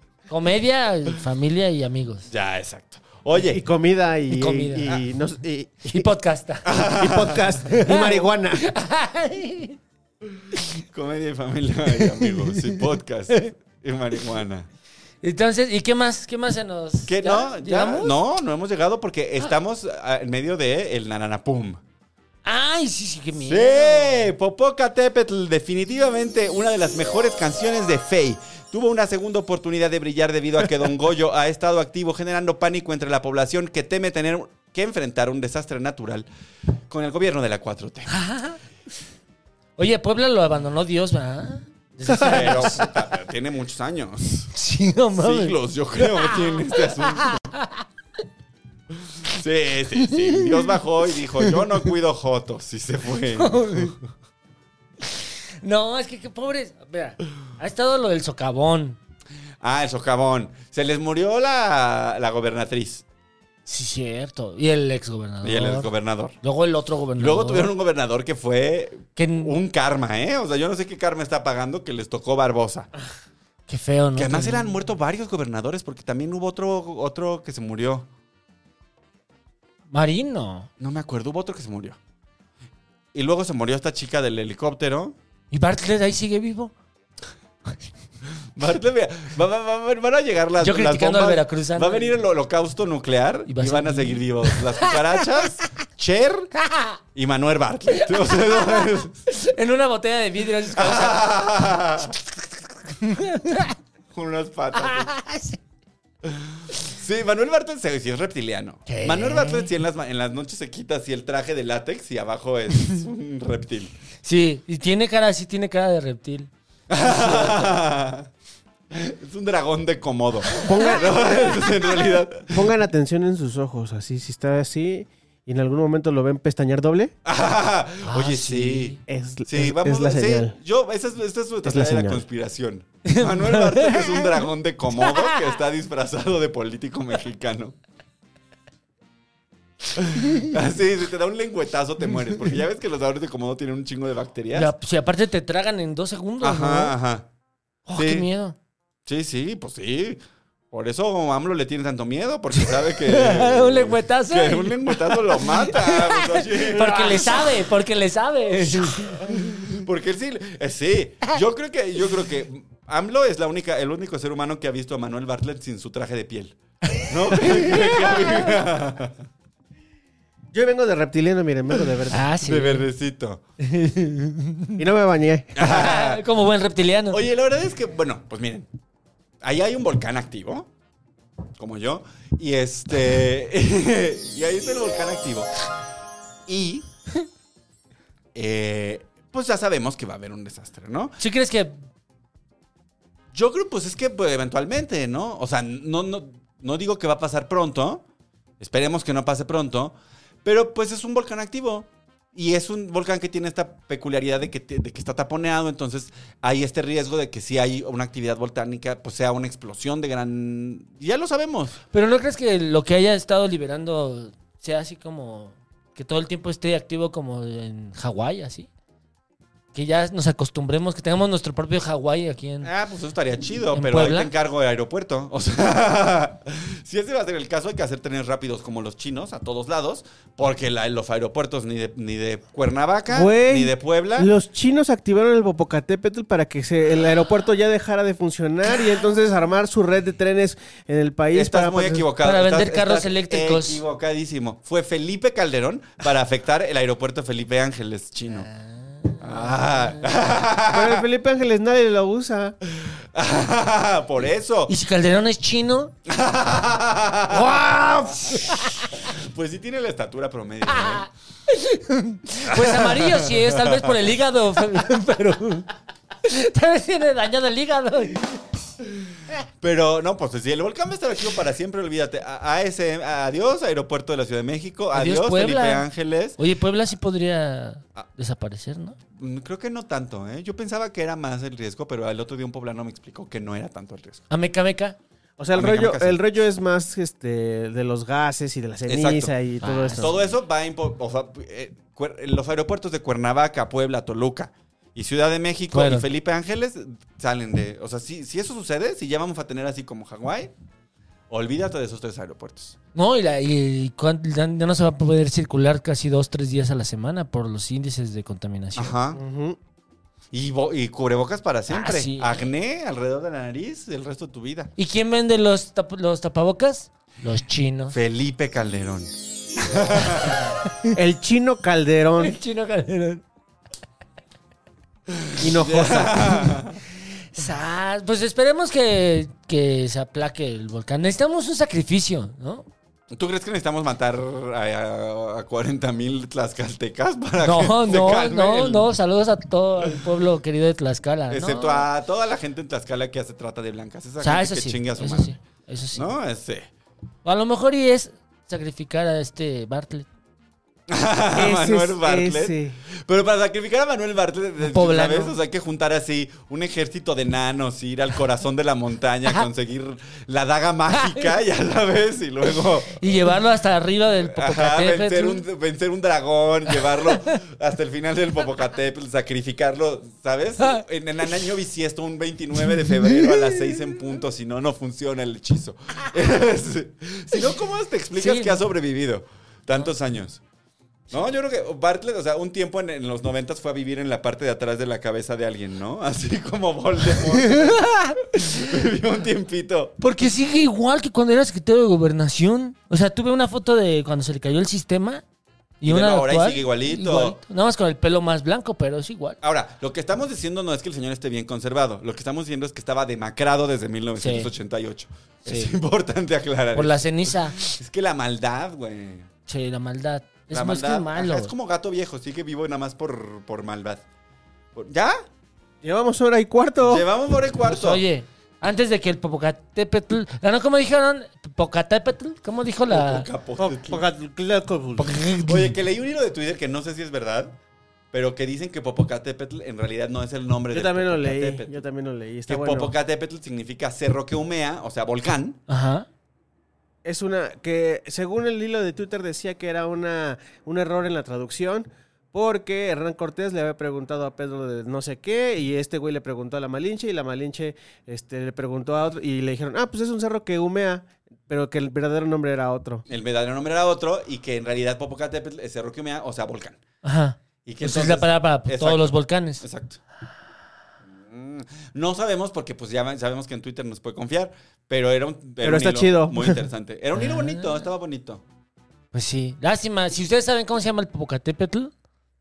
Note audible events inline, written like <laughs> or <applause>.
Comedia, familia y amigos. Ya, exacto. Y Oye, comida y, Y comida. y- y no- y- <laughs> Y podcast. y podcast y <laughs> marihuana. comedia y familia <laughs> y amigos y podcast y marihuana. Entonces, ¿y qué más? ¿Qué más se nos? ¿Qué? ¿Ya? No, ya, ¿Llegamos? no, no hemos llegado porque estamos ah, en medio de el nananapum. Ay, sí, sí, qué miedo. Sí, Popocatépetl, definitivamente una de las mejores canciones de Fey. Tuvo una segunda oportunidad de brillar debido a que Don Goyo ha estado activo generando pánico entre la población que teme tener que enfrentar un desastre natural Ah, con el gobierno de la 4T. Oye, Puebla lo abandonó Dios, ¿verdad? <laughs> Pero puta, tiene muchos años. Sí, no mames. Siglos, yo creo, tiene este asunto. Sí, sí, sí. Dios bajó y dijo, yo no cuido jotos. Y se fue. No, es que qué pobres. Mira, ha estado lo del socavón. Ah, el socavón. Se les murió la, la gobernatriz Sí, cierto. Y el exgobernador. y el gobernador. Luego el otro gobernador. Luego tuvieron un gobernador que fue Qué, un karma, ¿eh? O sea, yo no sé qué karma está pagando que les tocó Barbosa. qué feo, ¿no? Que además eran muertos varios gobernadores porque también hubo otro, otro que se murió. Marino. No me acuerdo, hubo otro que se murió. Y luego se murió esta chica del helicóptero. ¿Y Bartlett ahí sigue vivo? Bartlett, mira, va- va- va- van a llegar las, Yo las criticando al bombas. veracruzano. Va a venir el holocausto nuclear Y y, va a van a salir. seguir vivos las <laughs> cucarachas, Cher y Manuel Bartlett. <laughs> O sea, no es- <laughs> en una botella de vidrio. así es como- Con unas patas. Sí, Manuel Bartlett se- sí es reptiliano. ¿Qué? Manuel Bartlett sí en las, ma- en las noches se quita así el traje de látex y abajo <laughs> es un reptil. <laughs> <laughs> Sí, y tiene cara, sí tiene cara de reptil. es un dragón de comodo. <laughs> en realidad. Pongan atención en sus ojos, así, si está así y en algún momento lo ven pestañear doble, Ah, Oye, sí. sí. Ah, es, Sí, es- vamos es la sí, señal. Yo, esa es, esta es nuestra Es teoría la de la señal. conspiración. Manuel Bartlett es un dragón de comodo que está disfrazado de político mexicano. Así, si te da un lengüetazo te mueres. Porque ya ves que los dragones de comodo tienen un chingo de bacterias. La- si aparte te tragan en dos segundos, ajá, ¿no? ajá. Oh, sí. qué miedo. Sí, sí, pues sí. Por eso AMLO le tiene tanto miedo, porque sabe <laughs> que. Un lengüetazo. Que un lengüetazo lo mata. Pues, oye. Porque le sabe, porque le sabe. <laughs> Porque él sí, eh, sí. Yo creo que, yo creo que AMLO es la única, el único ser humano que ha visto a Manuel Bartlett sin su traje de piel. ¿No? <laughs> Yo vengo de reptiliano, miren, vengo de verde. Ah, sí. De verdecito. Ah. Y no me bañé. <laughs> Como buen reptiliano. Oye, la verdad es que, bueno, pues miren, ahí hay un volcán activo, como yo, y este. <laughs> y ahí está el volcán activo. Y. eh, pues ya sabemos que va a haber un desastre, ¿no? ¿Sí crees que Yo creo, pues es que pues, eventualmente, ¿no? O sea, no, no, no digo que va a pasar pronto. Esperemos que no pase pronto. Pero pues es un volcán activo. Y es un volcán que tiene esta peculiaridad de que, te- de que está taponeado. Entonces hay este riesgo de que si hay una actividad volcánica, pues sea una explosión de gran... Ya lo sabemos. Pero no crees que lo que haya estado liberando sea así como que todo el tiempo esté activo como en Hawái, así. Que ya nos acostumbremos, que tengamos nuestro propio Hawái aquí en... Ah, pues eso estaría chido, ¿En pero ahí Puebla? te encargo el aeropuerto. <laughs> O sea, si ese va a ser el caso, hay que hacer trenes rápidos como los chinos a todos lados, porque la- los aeropuertos ni de, ni de Cuernavaca, Güey, ni de Puebla. Los chinos activaron el Popocatépetl para que se- el aeropuerto ya dejara de funcionar y entonces armar su red de trenes en el país. Estás para muy poder- equivocado. para vender Estás- carros estás eléctricos. Equivocadísimo. Fue Felipe Calderón para afectar el aeropuerto Felipe Ángeles chino. Pero el Felipe Ángeles nadie lo usa. Ah. <laughs> Por eso. ¿Y si Calderón es chino? <laughs> Pues sí tiene la estatura promedio. <laughs> ¿eh? Pues amarillo sí es, tal vez por el hígado, <laughs> pero... Tal vez tiene dañado el hígado. Pero no, pues sí, el volcán va a estar activo para siempre, olvídate. A- ASM, adiós, Aeropuerto de la Ciudad de México. Adiós, Adiós, Puebla. Felipe Ángeles. Oye, Puebla sí podría desaparecer, ¿no? Mm, Creo que no tanto, ¿eh? Yo pensaba que era más el riesgo, pero el otro día un poblano me explicó que no era tanto el riesgo. Ameca, meca. O sea, el Amiga, rollo, nunca sí. el rollo es más este de los gases y de la ceniza Exacto. y todo Ah, eso. Todo eso va a impo- o sea, eh, cuer- los aeropuertos de Cuernavaca, Puebla, Toluca y Ciudad de México Fueron. y Felipe Ángeles salen de, o sea, si, si eso sucede, si ya vamos a tener así como Hawái, olvídate de esos tres aeropuertos. No, y, la- y cuan- ya ya no se va a poder circular casi dos, tres días a la semana por los índices de contaminación. Ajá. Ujú. Y, bo- y cubrebocas para siempre. Ah, sí. Acné alrededor de la nariz el resto de tu vida. ¿Y quién vende los, tap- los tapabocas? Los chinos. Felipe Calderón. El chino <laughs> Calderón El chino Calderón. <laughs> Hinojosa. Sas, Pues esperemos que, que se aplaque el volcán. Necesitamos un sacrificio, ¿no? ¿Tú crees que necesitamos matar a, a, 40 mil tlaxcaltecas <laughs> para que No, se no, calme no, el- no. Saludos a todo el pueblo querido de Tlaxcala. Excepto no. a toda la gente en Tlaxcala que hace trata de blancas. Esa O sea, gente eso que sí. chinga a su eso madre. sí. Eso sí. ¿No? Ese. <laughs> A lo mejor y es sacrificar a este Bartlett. A Manuel Bartlett. ese. Pero para sacrificar a Manuel Bartlett, poblano. ¿sabes? O sea, hay que juntar así un ejército de nanos, ir al corazón de la montaña, conseguir la daga mágica, ya sabes, y luego Y llevarlo hasta arriba del ajá, vencer, Popocatépetl. un, vencer un dragón, llevarlo hasta el final del Popocatépetl, sacrificarlo, ¿sabes? Ah. En el año bisiesto, un 29 de febrero a las 6 en punto, si no, no funciona el hechizo. <laughs> Es- si no, ¿cómo te explicas Sí, que ha no. sobrevivido tantos años? No, yo creo que Bartlett, o sea, un tiempo en, en los noventas fue a vivir en la parte de atrás de la cabeza de alguien, ¿no? Así como <laughs> Voldemort. Vivió un tiempito. Porque sigue igual que cuando era secretario de gobernación. O sea, tuve una foto de cuando se le cayó el sistema. Y, Y una bueno, ahora ahí actual, sigue igualito. Nada más con el pelo más blanco, pero es igual. Ahora, lo que estamos diciendo no es que el señor esté bien conservado. Lo que estamos diciendo es que estaba demacrado desde 1988. Es Sí. importante aclarar. Por eso. la ceniza. Ah, Es que la maldad, güey. Che, la maldad. Es La más maldad, que malo. ajá, es como gato viejo, sigue vivo nada más por, por maldad. Por- ¿Ya? Llevamos hora y cuarto. Llevamos por el Pues, cuarto. oye, antes de que el Popocatépetl... Ah, ¿No? ¿Cómo dijeron? ¿Popocatépetl? ¿Cómo dijo la...? Popocatépetl. Popocatépetl. Oye, que leí un hilo de Twitter que no sé si es verdad, pero que dicen que Popocatépetl en realidad no es el nombre Yo del también lo leí. Popocatépetl. Yo también lo leí. Está Que bueno. Popocatépetl significa cerro que humea, o sea, volcán. Ajá. Es una que, según el hilo de Twitter, decía que era una, un error en la traducción. Porque Hernán Cortés le había preguntado a Pedro de no sé qué, y este güey le preguntó a la Malinche, y la Malinche este, le preguntó a otro, y le dijeron, ah, pues es un cerro que humea, pero que el verdadero nombre era otro. El verdadero nombre era otro y que en realidad Popocatépetl es cerro que humea, o sea, volcán. Ajá. Y que Pues es la entonces- palabra para Exacto. todos los volcanes. Exacto. Mm, No sabemos porque pues ya sabemos que en Twitter nos puede confiar, pero era un, era Pero un está hilo chido. muy interesante. Era un hilo Ah. bonito, estaba bonito. Pues sí. Lástima. Si ustedes saben cómo se llama el Popocatépetl,